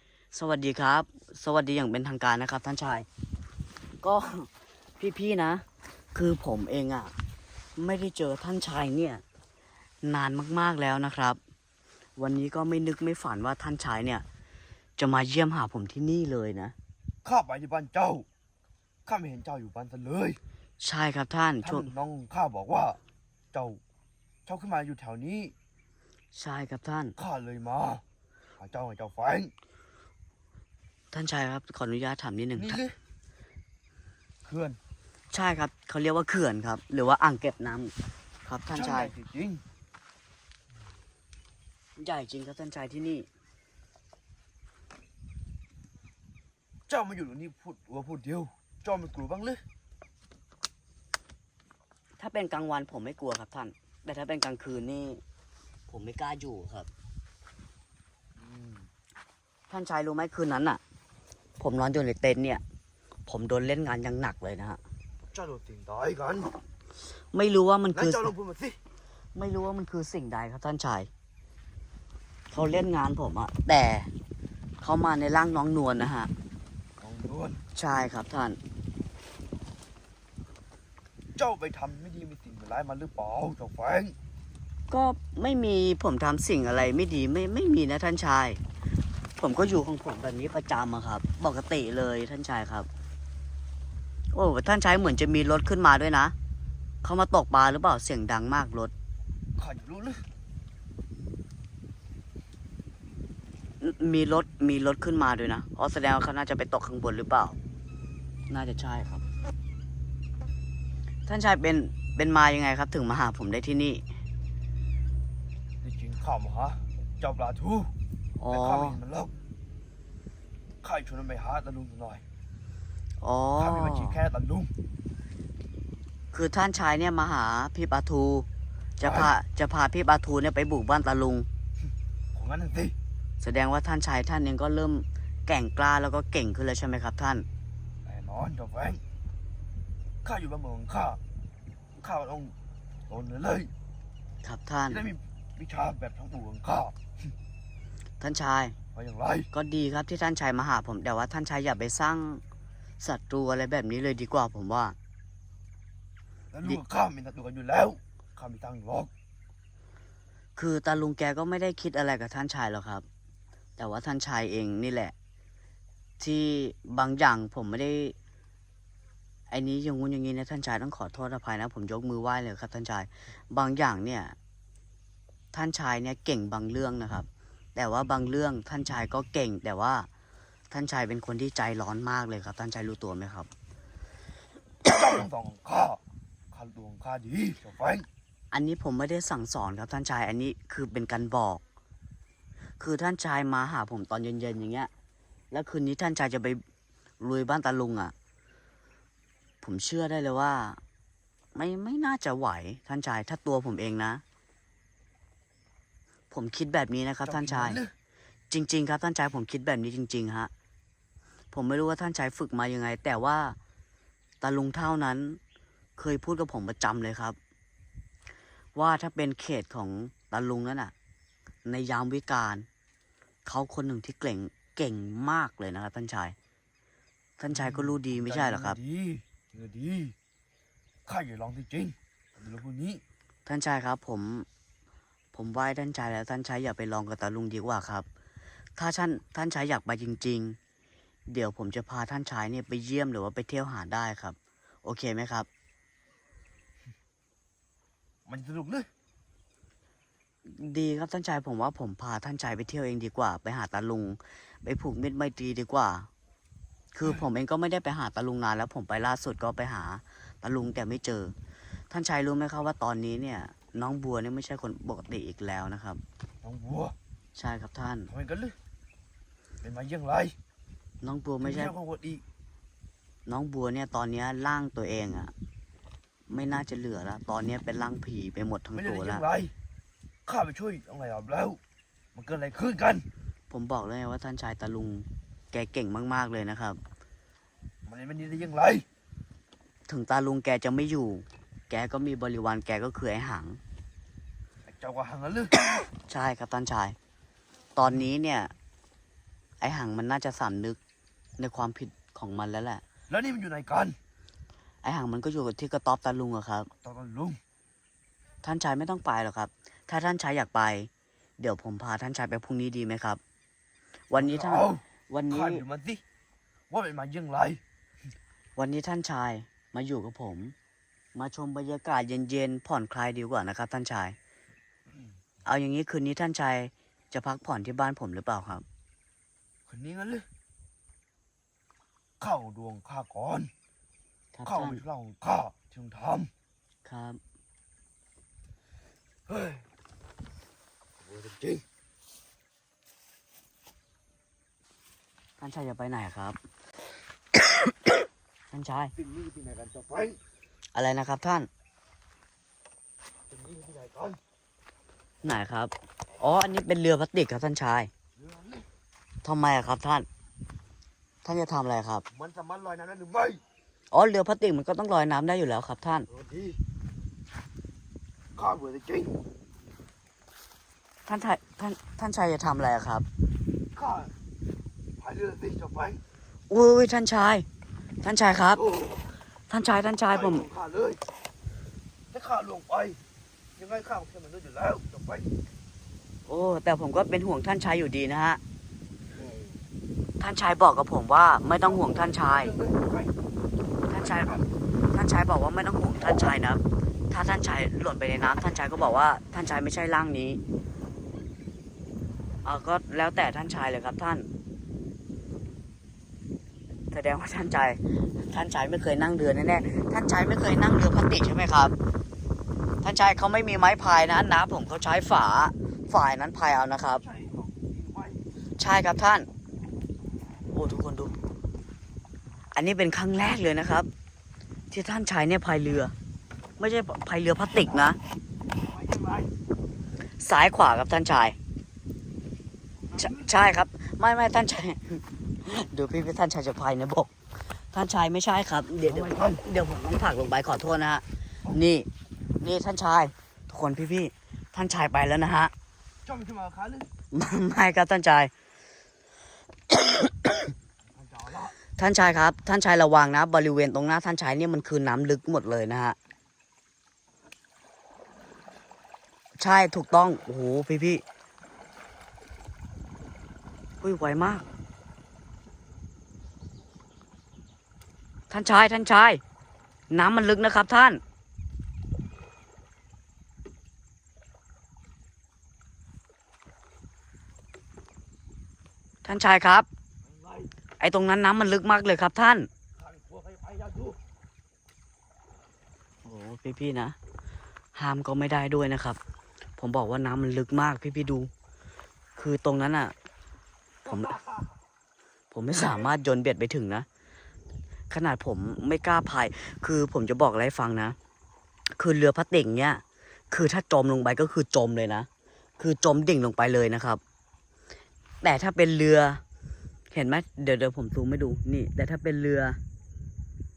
สวัสดีครับ สวัสดีอย่างเป็นทางการนะครับ ท่านชาย ก็พี่ๆนะ คือผมเองอะ่ะ ไม่ได้เจอท่านชายเนี่ย นานมากๆแล้วนะครับ วันนี้ก็ไม่นึกไม่ฝันว่าท่านชายเนี่ย จะมาเยี่ยมหาผมที่นี่เลยนะ ข้าไปที่บ้านเจ้า ข้าไม่เห็นเจ้าอยู่บ้านซะเลยใช่ครับท่านท่าช่วงนน้องข้าบอกว่า เจ้า เจ้าขึ้นมาอยู่แถวนี้ ใช่ครับท่าน ข้าเลยมาหาเจ้าให้เจ้าแฟงท่านชายครับขออนุญาตถามนิดหนึ่งนี่เลยเพื่อน ใช่ครับเขาเรียกว่าเขื่อนครับ หรือว่าอ่างเก็บน้ำครับท่านชาย จริงใหญ่จริงครับท่านชายที่นี่ๆเจ้ามาอยู่ตรงนี้พูดว่าพูดเดียว เจ้าไม่กลัวบ้างหรือถ้าเป็นกลางวันผมไม่กลัวครับท่าน แต่ถ้าเป็นกลางคืนนี่ ผมไม่กล้าอยู่ครับท่านชายรู้ไหมคืนนั้นน่ะ ผมนอนอยู่ในเต็นท์เนี่ย ผมโดนเล่นงานอย่างหนักเลยนะฮะ เจ้าโดนสิ่งใดกันไม่รู้ว่ามันนั้นคือเจ้าลองพูดมาสิไม่รู้ว่ามันคือสิ่งใดครับท่านชายเขาเล่นงานผมอะแต่เขามาในร่างน้องนวลนะฮะน้องนวลใช่ครับท่าน เจ้าไปทำไม่ดีไม่สิ่งร้ายมาหรือเปล่าเจ้าแฟงก็ไม่มีผมทำสิ่งอะไรไม่ดีไม่ไม่มีนะท่านชาย ผมก็อยู่ของผมแบบนี้ประจำอะครับ ปกติเลยท่านชายครับ โอ้ท่านชายเหมือนจะมีรถขึ้นมาด้วยนะ เขามาตกปลาหรือเปล่าเสียงดังมากรถข้าจะรู้หรือมีรถมีรถขึ้นมาด้วยนะอ๋อแสดงว่าเขาน่าจะไปตกข้างบนหรือเปล่า น่าจะใช่ครับ ท่านชายเป็นเป็นมายังไงครับ ถึงมาหาผมได้ที่นี่ที่จริงข้ามาหาเจ้าปลาทูอ๋อแต่ข้าไม่เห็นมันแล้วข้าชวนมันไปหาตาลุงสักหน่อย อ๋อ ข้ามีบัญชีแค่ตาลุง คือท่านชายเนี่ยมาหาพี่ปาทู จะพาจะพาพี่ปาทูเนี่ยไปบุกบ้านตาลุง ของนั้นน่ะสิ แสดงว่าท่านชายท่านเองก็เริ่มแกร่งกล้าแล้วก็เก่งขึ้นแล้วใช่ไหมครับ ท่าน แน่นอนเจ้าแฟงข้าอยู่บ้านเมืองของข้า ข้าต้องโดนเลยครับท่าน จะได้มีวิชาแบบทั้งปู่ของข้าท่านชายว่าอย่างไร ก็ดีครับที่ท่านชายมาหาผม แต่ว่าท่านชายอย่าไปสร้าง ศัตรูอะไรแบบนี้เลยดีกว่าผมว่า แล้วลูกกับข้ามีศัตรูกันอยู่แล้วข้ามีทางหรอกคือตาลุงแกก็ไม่ได้คิดอะไรกับท่านชายหรอกครับ แต่ว่าท่านชายเองนี่แหละ ที่บางอย่างผมไม่ได้ไอ้นี้อย่างงู้นอย่างนี้นะท่านชายต้องขอโทษอภัยนะ ผมยกมือไหว้เลยครับ ท่านชาย บางอย่างเนี่ย ท่านชายเนี่ยเก่งบางเรื่องนะครับ แต่ว่าบางเรื่องท่านชายก็เก่งแต่ว่า ท่านชายเป็นคนที่ใจร้อนมากเลยครับ ท่านชายรู้ตัวไหมครับเจ้าทั้งสองของข้าข้าดวงข้าดีเจ้าแฟงอันนี้ผมไม่ได้สั่งสอนครับท่านชาย อันนี้คือเป็นการบอก คือท่านชายมาหาผมตอนเย็นๆอย่างเงี้ย แล้วคืนนี้ท่านชายจะไปลุยบ้านตาลุงอะ่ะ ผมเชื่อได้เลยว่า ไม่ไม่น่าจะไหวท่านชาย ถ้าตัวผมเองนะ ผมคิดแบบนี้นะครับ ท่านชายเจ้คิดว่หรือจริง ๆ ครับท่านชายผมคิดแบบนี้จริง ๆ ฮะ ผมไม่รู้ว่าท่านชายฝึกมายังไง แต่ว่าตาลุงเท่านั้นเคยพูดกับผมประจำเลยครับ ว่าถ้าเป็นเขตของตาลุงนั่นน่ะ ในยามวิกาลเขาคนหนึ่งที่เก่งเก่งมากเลยนะครับ ท่านชาย ท่านชายก็รู้ดีไม่ใช่เหรอครับดีเงอดีข้าอย่าลองจริงๆดูแล้วพวกนี้ ท่านชายครับ ผม ผมไหว้ท่านชายแล้วท่านชายอย่าไปลองกับตาลุงดีกว่าครับ ถ้าท่านท่านชายอยากไปจริง ๆ เดี๋ยวผมจะพาท่านชายเนี่ยไปเยี่ยมหรือว่าไปเที่ยวหาได้ครับ โอเคไหมครับ มันสนุกเลยดีครับท่านชายผมว่าผมพาท่านชายไปเที่ยวเองดีกว่า ไปหาตาลุง ไปผูกมิตรไมตรีดีกว่า คือผมเองก็ไม่ได้ไปหาตาลุงนานแล้วผมไปล่าสุดก็ไปหาตาลุงแต่ไม่เจอ ท่านชายรู้ไหมครับว่าตอนนี้เนี่ย น้องบัวเนี่ยไม่ใช่คนปกติอีกแล้วนะครับ น้องบัว ใช่ครับท่านทำไมกันเลยเป็นมาอย่างไร น้องบัวไม่ใช่ถึงเจ้าของคนอีกน้องบัวเนี่ยตอนเนี้ยร่างตัวเองอะไม่น่าจะเหลือแล้วตอนเนี้ยเป็นร่างผีไปหมดทั้งไม่ได้ตัวอแล้ย่าวงไรข้าไปช่วยเอาไงครับแล้ว มันเกิดอะไรขึ้นกัน ผมบอกเลยว่าท่านชายตาลุง แกเก่งมากๆเลยนะครับ มันไม่ได้อย่างไรถึงตาลุงแกจะไม่อยู่ แกก็มีบริวารแกก็คือไอ้หัง ไอ้เจ้าก็หังกันเลยใช่ครับท่านชาย ตอนนี้เนี่ย ไอ้หังมันน่าจะสำนึก ในความผิดของมันแล้วแหละ แล้วนี่มันอยู่ไหนกันไอ้หังมันก็อยู่กับที่กระต๊อบตาลุงอะครับ ตอนนั้นลุง ท่านชายไม่ต้องไปหรอกครับ ถ้าท่านชายอยากไป เดี๋ยวผมพาท่านชายไปพรุ่งนี้ดีไหมครับ วันนี้ท่าน เอาวันนี้ ข้าดูมันสิว่าเป็นมาอย่างไร วันนี้ท่านชายมาอยู่กับผม มาชมบรรยากาศเย็นๆผ่อนคลายดีกว่านะครับ ท่านชาย เอาอย่างนี้คืนนี้ท่านชายจะพักผ่อนที่บ้านผมหรือเปล่าครับ คนนี้งั้นเลย เข้าดวงข้าก่อน ครับเข้าท่านไปเล่าของข้าจึงทครับำเฮ้ยโอ้ยจริงท่านชายจะไปไหนครับ ท่านชายสิ่งนี้ที่ไหนกันจะไปอะไรนะครับท่าน สิ่งนี้ที่ไหนกันไหนครับ อ๋อ อันนี้เป็นเรือพลาสติกครับท่านชายเรื่องนี้ทำไมอะครับท่าน ท่านจะทำอะไรครับ มันสามารถลอยน้ำได้หรือไม่อ๋อเรือพลาสติกมันก็ต้องลอยน้ำได้อยู่แล้วครับ ท่าน โอ้ดีข้าเบื่อจริงท่านชายท่านท่านชายจะทำอะไรอะครับ ข้าพายเรือสิจะไปอุ้ยท่านชาย ท่านชายครับ โอ้ท่านชายท่านชายผม ข้าเลยถ้าข้าลงไป ยังไงข้าก็แค่มนุษย์อยู่แล้วจะไป โอ้แต่ผมก็เป็นห่วงท่านชายอยู่ดีนะฮะ ท่านชายบอกกับผมว่าไม่ต้องห่วงท่านชาย ท่านชายท่านชายบอกว่าไม่ต้องห่วงท่านชายนะถ้าท่านชายหล่นไปในน้ำท่านชายก็บอกว่าท่านชายไม่ใช่ร่างนี้เออก็แล้วแต่ท่านชายเลยครับท่านแสดงว่าท่านชายท่านชายไม่เคยนั่งเรือแน่ๆท่านชายไม่เคยนั่งเรือพลาสติกใช่ไหมครับ ท่านชายเขาไม่มีไม้พายนะน้าผมเขาใช้ฝาฝ่ายนั้นพายเอานะครับ ใช่ครับท่าน โอ้ทุกคนดู อันนี้เป็นครั้งแรกเลยนะครับ ที่ท่านชายเนี่ยพายเรือ ไม่ใช่พายเรือพลาสติกนะไว้ยังไงซ้ายขวาครับท่านชายใช่ใช่ครับ ไม่ไม่ท่านชายดูพี่พี่ท่านชายจะพายในบกท่านชายไม่ใช่ครับ เดี๋ยวเดี๋ยวเดี๋ยวผมต้องผลักลงไปขอโทษนะฮะนี่นี่ท่านชายทุกคนพี่พี่ท่านชายไปแล้วนะฮะจ้องขึ้นมาขาหรือไม่ครับท่านชาย ท่านชายครับ ท่านชายระวังนะ บริเวณตรงหน้าท่านชายเนี่ยมันคือน้ำลึกหมดเลยนะฮะ ใช่ถูกต้อง โอ้โห พี่พี่อุ้ยไวมาก ท่านชายท่านชาย น้ำมันลึกนะครับท่าน ท่านชายครับ อ้ตรงนั้นน้ำมันลึกมากเลยครับท่าน โอ้พี่พี่ๆนะ ห้ามก็ไม่ได้ด้วยนะครับ ผมบอกว่าน้ำมันลึกมากพี่พี่ๆดู คือตรงนั้นอะ ผม ผมไม่สามารถโยนเบ็ดไปถึงนะ ขนาดผมไม่กล้าพาย คือผมจะบอกอะไรฟังนะ คือเรือพลาสติกเนี่ย คือถ้าจมลงไปก็คือจมเลยนะ คือจมดิ่งลงไปเลยนะครับ แต่ถ้าเป็นเรือ เห็นไหมเดี๋ยวเดี๋ยวผมซูมให้ดูนี่ แต่ถ้าเป็นเรือ